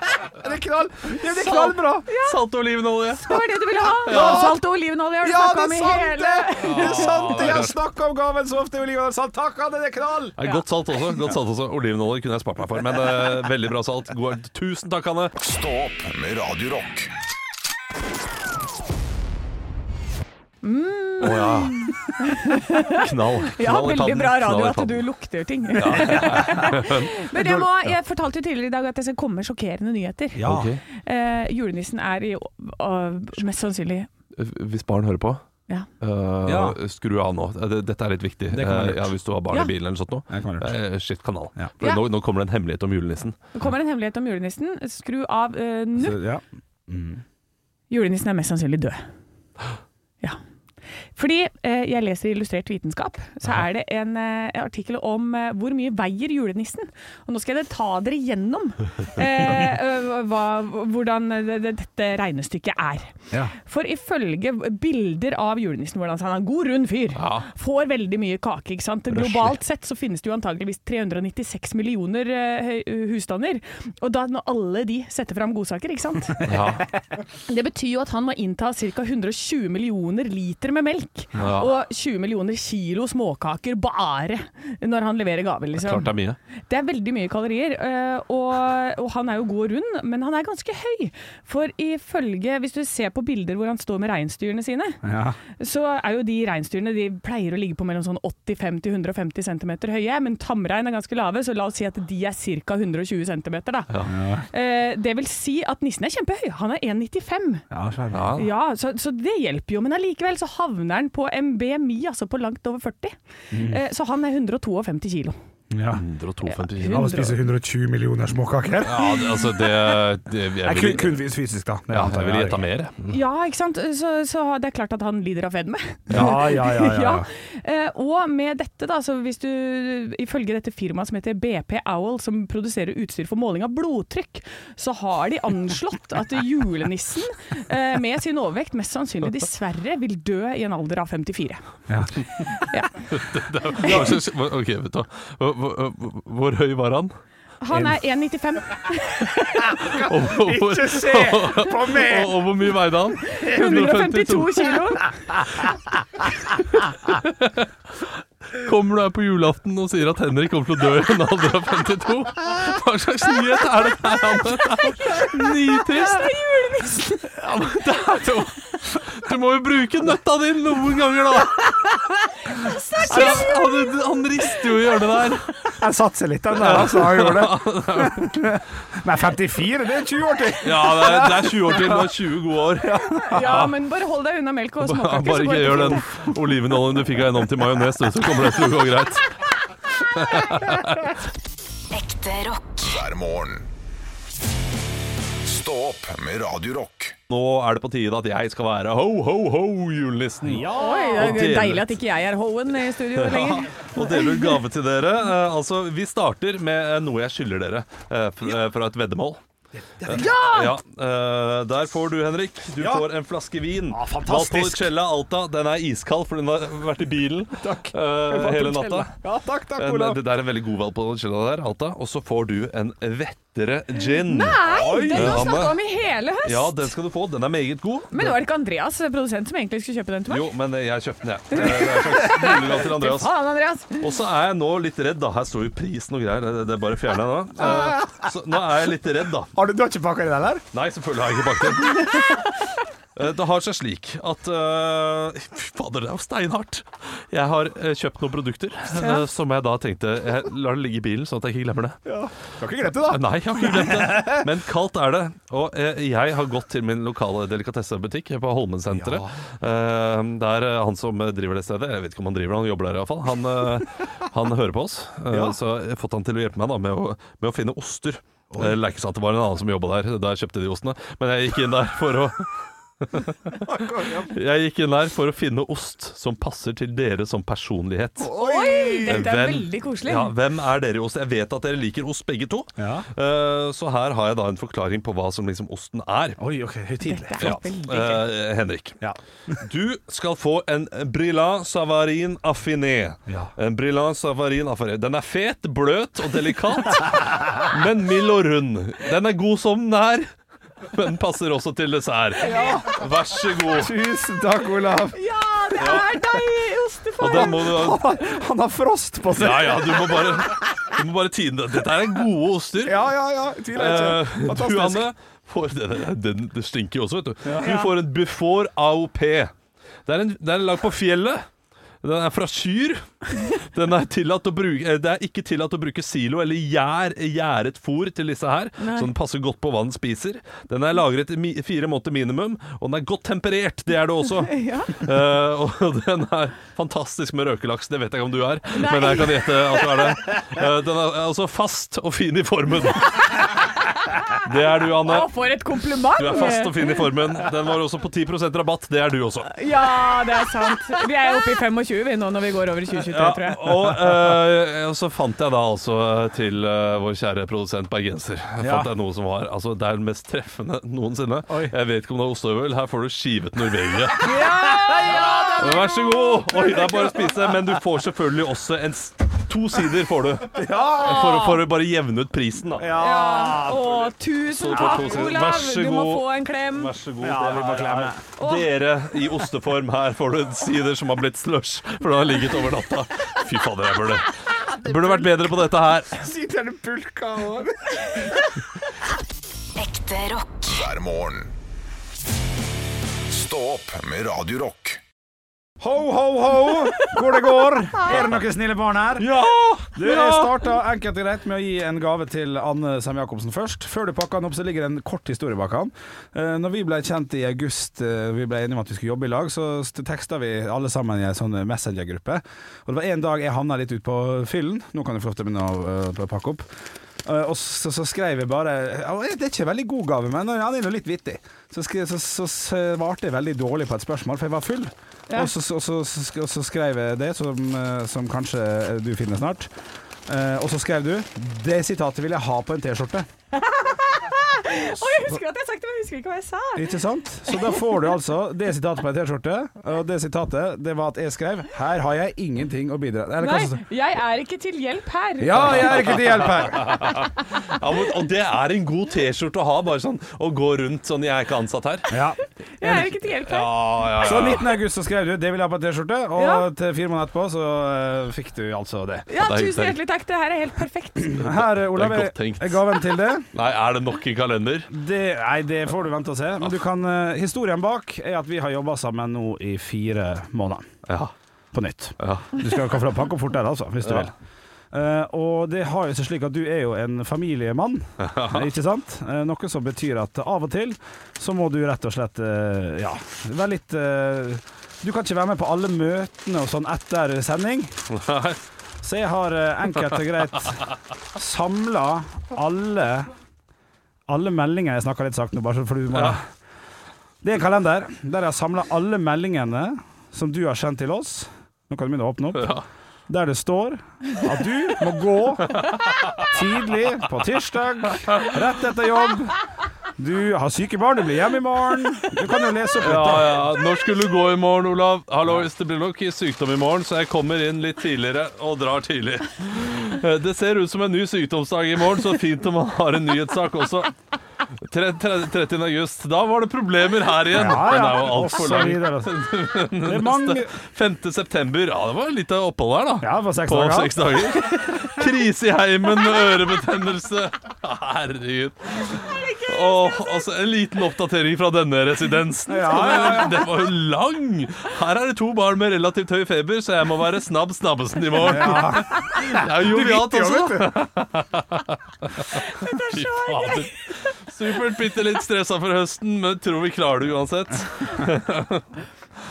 Er det knall? Det er knallbra! Salt og olivenolje. Det var det du ville ha! Salt og olivenolje har du Ja, snakket det om er i sant hele det! Det er sant det! Ja, det er Jeg har klart. snakka om gaven så ofte, Oliver. Salt, takk, Anne, det er knall! Ja. Godt salt også. godt salt også Olivenolje kunne jeg spart meg for, men eh, veldig bra salt. God, tusen takk, Anne. Stå opp med Radio Rock. Å ja. Knall. Ja, knall i veldig pannen, bra knall radio i at du pannen. lukter ting. Men jeg, må, jeg fortalte jo tidligere i dag at det skal komme sjokkerende nyheter. Ja. Ok. Eh, julenissen er i, og- mest sannsynlig Hvis barn hører på ja. eh, Ja. Skru av nå. Eh, det- Dette er litt viktig. Det kan være Eh, ja, lurt. hvis du har barn Ja. i bilen eller sånt nå. Det kan være Eh, Skift kanal. Ja. For Ja. Nå, nå kommer det en hemmelighet om julenissen. Det kommer en hemmelighet om julenissen. Skru av eh, nå. Så, ja. Julenissen er mest sannsynlig død. Ja. Fordi eh, jeg leser i Illustrert vitenskap, så er det en eh, artikkel om eh, hvor mye veier julenissen. Og nå skal jeg ta dere gjennom eh, eh, hva, hvordan det, det, dette regnestykket er. Ja. For ifølge bilder av julenissen, hvordan han er en god, rund fyr, Ja. får veldig mye kake. ikke sant? Globalt sett så finnes det jo antageligvis 396 millioner eh, husstander. Og da når alle de setter fram godsaker, ikke sant? Ja. Det betyr jo at han må innta ca. 120 millioner liter med melk. Ja. Og 20 millioner kilo småkaker bare når han leverer gaver, liksom. Klart det er mye. Det er veldig mye kalorier, øh, og, og han er jo god og rund, men han er ganske høy. For ifølge, hvis du ser på bilder hvor han står med reinsdyrene sine, Ja. så er jo de reinsdyrene de pleier å ligge på mellom sånn 85 til 150 cm høye, men tamrein er ganske lave, så la oss si at de er ca. 120 cm, da. Eh, Det vil si at nissen er kjempehøy, han er 1,95. Ja, skjønner. Ja. Ja, så, så det hjelper jo, men allikevel så havner han på en BMI, altså på langt over 40. Mm. Eh, så han er 152 kilo. ja. 152 Ja, kilo. Alle spiser 120 millioner småkaker. Ja, det, altså det, det jeg Nei, vil- kun, kun fysisk, da. Ja, jeg ville gjetta mer. jeg. Ja, ikke sant? Så, så det er klart at han lider av fedme. Ja, ja, ja. ja, ja. Eh, og med dette, da, så hvis du ifølge dette firmaet som heter BP Owl, som produserer utstyr for måling av blodtrykk, så har de anslått at julenissen eh, med sin overvekt mest sannsynlig dessverre vil dø i en alder av 54. Ja. Ja, så- så- Ok, vet du hva. Hvor, hvor- hvor høy var han? Han er 1,95. Og, og, hvor- Ikke se på og, meg! og hvor mye veide han? 152 kilo. Kommer du her på julaften og sier at Henrik kommer til å dø i en alder av 52? Hva slags nyhet er det her, Anne? Nitrist. Det er julenissen! Ja, men det er jo Du må jo bruke nøtta di noen ganger, da. Så, han, han rister jo i hjørnet der. Jeg satser litt den der, altså. Jeg gjorde det. Men 54, det er 20 år til! Ja, det er, det er 20 år til. Nå er 20 gode år. Ja, men bare hold deg unna melk og Bare småkaker. så går ikke det gjør fint. den olivenoljen du fikk av henne om til majones, du, så kommer det til å gå greit. Ekte rock. Hver morgen. Stå opp med Radio Rock. Nå er det på tide at jeg skal være ho, ho, ho, julenissen. Oi, det Og er dele- deilig at ikke jeg er hoen i studio lenger. og dele ut gave til dere. Eh, altså, vi starter med eh, noe jeg skylder dere eh, f- eh, fra et veddemål. Ja! eh, der får du, Henrik. Du får en flaske vin. Ah, fantastisk. Valpolicella Alta. Den er iskald, for den har vært i bilen Takk. eh, hele natta. Ja, takk, takk, En, Olav. det er en veldig god Valpolicella der, Alta. Og så får du en Vettere gin. Nei, den har Oi, vi snakka Anne. om i hele høst! Ja, den skal du få. Den er meget god. Men det var det ikke Andreas, produsent, som egentlig skulle kjøpe den til meg? Jo, men eh, jeg kjøpte den, jeg. Det er en slags julegave til Andreas. Faen, Andreas! Og så er jeg nå litt redd, da. Her står jo prisen og greier. Det, det er bare fjerna nå. Eh, så nå er jeg litt redd, da. Har du, du har ikke pakka den, eller? Nei, selvfølgelig har jeg ikke bakt den. Eh, Det har seg slik at eh, Fy fader, det er jo steinhardt. Jeg har eh, kjøpt noen produkter eh, som jeg da tenkte Jeg lar det ligge i bilen, sånn at jeg ikke glemmer det. Du har ikke glemt det, da? Nei, jeg har ikke glemt det. Men kaldt er det. Og eh, jeg har gått til min lokale delikatessebutikk på Holmensenteret. Eh, det er eh, han som driver det stedet. Jeg vet ikke om han driver det, han jobber der iallfall. Han, eh, han hører på oss. Eh, Så jeg har fått han til å hjelpe meg da, med, å, med å finne oster. Jeg leker seg at det var en annen som jobba der da jeg kjøpte de ostene. Men jeg gikk inn der for å Jeg gikk inn der for å finne ost som passer til dere som personlighet. Oi! Dette er Hvem- veldig koselig. Eh, Ja, hvem er dere i ost? Jeg vet at dere liker ost begge to. Ja. Eh, så her har jeg da en forklaring på hva som liksom osten er. Oi, ok, høytidelig. Dette er veldig gøy. Eh, Henrik, Ja. du skal få en Brillant Savarin Affiné. Ja. En Brillant Savarin Affiné. Den er fet, bløt og delikat, men mild og rund. Den er god som den er, men passer også til dessert. Vær så god. Tusen takk, Olav. Ja, det er deg, Og ostefar! da må du Han har, han har frost på seg. Ja ja, du må bare, du må bare tine det. Dette er gode oster. Ja, ja, ja. Tviler Eh, ikke. du, Fantastisk. Anne, får, det, det, det stinker jo også, vet du. Du får en Bufor AOP. Det er en, det er en lag på fjellet. Den er fra kyr. Den er tillatt å bruke, eh, det er ikke tillatt å bruke silo eller gjær, gjæret fôr til disse her, så den passer godt på hva den spiser. Den er lagret i mi, fire måneder minimum, og den er godt temperert. Det er det også. Ja. Eh, og den er fantastisk med røkelaks, det vet jeg ikke om du er, men jeg kan gjette at du er det. Eh, den er altså fast og fin i formen. Det er du, Anne. Å, for et kompliment! Du er fast og fin i formen. Den var også på 10 rabatt. Det er du også. Ja, det er sant. Vi er oppe i 25 vi nå når vi går over i 2023, Ja, tror jeg. og eh, og så fant jeg da altså til eh, vår kjære produsent bergenser Jeg Ja. fant jeg noe som var altså, Det er den mest treffende noensinne. Oi. Jeg vet ikke om det er ostehøvel. Her får du skivet Norvegia. Ja! Vær så god! Oi, det er bare å spise, men du får selvfølgelig også en s- to sider får du. For, å- for å bare jevne ut prisen, da. Ja. Å, tusen Så takk, Ah, for to- Vær Olav! så Du må god. få en klem. Vær så god. Ja, vi må klemme. Dere i osteform, her får du en sider som har blitt slush, for den har ligget over natta. Fy fader, jeg burde Burde vært bedre på dette her. Sitter det pulka over? Ekte rock. hver morgen. Stå opp med Radio Rock. Ho, ho, ho, hvor det går. Er det noen snille barn her? Ja! Du, jeg starta enkelt og greit med å gi en gave til Anne Sem-Jacobsen først. Før du pakker den opp, så ligger det en kort historie bak han. Eh, Når vi ble kjent i august, eh, vi ble enige om at vi skulle jobbe i lag, så st- teksta vi alle sammen i en sånn messengergruppe. Og det var en dag jeg havna litt ut på fyllen. Nå kan du få lov til å begynne å eh, pakke opp. Eh, Og så, så skrev jeg bare «Ja, Det er ikke en veldig god gave, men eh, han er nå litt vittig. Så, skrev, så, så svarte jeg veldig dårlig på et spørsmål, for jeg var full. Ja. Og så, så, så, så, så skrev jeg det, som, eh, som kanskje du finner snart. Eh, og så skrev du 'Det sitatet vil jeg ha på en T-skjorte'. Å, jeg husker at jeg har sagt det, men jeg husker ikke hva jeg sa. Ikke sant? Så da får du altså det sitatet på en T-skjorte. Og det sitatet det var at jeg skrev 'Her har jeg ingenting å bidra Eller hva som- Nei, jeg er ikke til hjelp her. Ja, jeg er ikke til hjelp her! Ja, men, og det er en god T-skjorte å ha, bare sånn å gå rundt sånn 'jeg er ikke ansatt her'. Ja. Jeg er ikke til hjelp her. Ja, ja, Så 19. august så skrev du 'Det vil jeg ha på en T-skjorte', og Ja. til fire måneder etterpå så eh, fikk du altså det. Ja, Det er tusen hyggelig. hjertelig takk. Det her er helt perfekt. Her, Olav, Det er er godt tenkt. er gaven til det. Nei, er det nok i kalender? det. Nei, det får du vente og se. Men du kan, eh, historien bak er at vi har jobba sammen nå i fire måneder. Ja. På nytt. ja. Du skal kan få lov til å pakke opp fortere, altså, hvis du Ja. vil. Eh, og det har jo seg slik at du er jo en familiemann, eh, ikke sant? Eh, noe som betyr at av og til så må du rett og slett eh, ja, være litt eh, Du kan ikke være med på alle møtene og sånn etter sending. Nei. Så jeg har eh, enkelt og greit samla alle Alle meldinger Jeg snakker litt sakte nå, bare så- for du må Ja. Det er en kalender der jeg har samla alle meldingene som du har sendt til oss. Nå kan du begynne å åpne opp. Ja. Der det står at du må gå tidlig på tirsdag, rett etter jobb. Du har syke barn, du blir hjemme i morgen. Du kan jo lese opp litt. Ja, da. ja. Når skulle du gå i morgen, Olav? Hallois, det blir nok sykdom i morgen, så jeg kommer inn litt tidligere og drar tidlig. Eh, Det ser ut som en ny sykdomsdag i morgen, så fint om man har en nyhetssak også. Tre- tre- 30. august. Da var det problemer her igjen. Ja, Den er jo ja, og altfor så lang. videre. Det er mange 5. september. Ja, det var litt av opphold her, da. Ja, det var seks På dager. seks dager. Krise i heimen, ørebetennelse. Herregud. Og altså, en liten oppdatering fra denne residensen. Ja, ja, Den var jo lang! Her er det to barn med relativt høy feber, så jeg må være snabb snabbesen i morgen. Det er jo jovialt altså. også. Fy fader. Supert, bitte litt stressa for høsten, men tror vi klarer det uansett.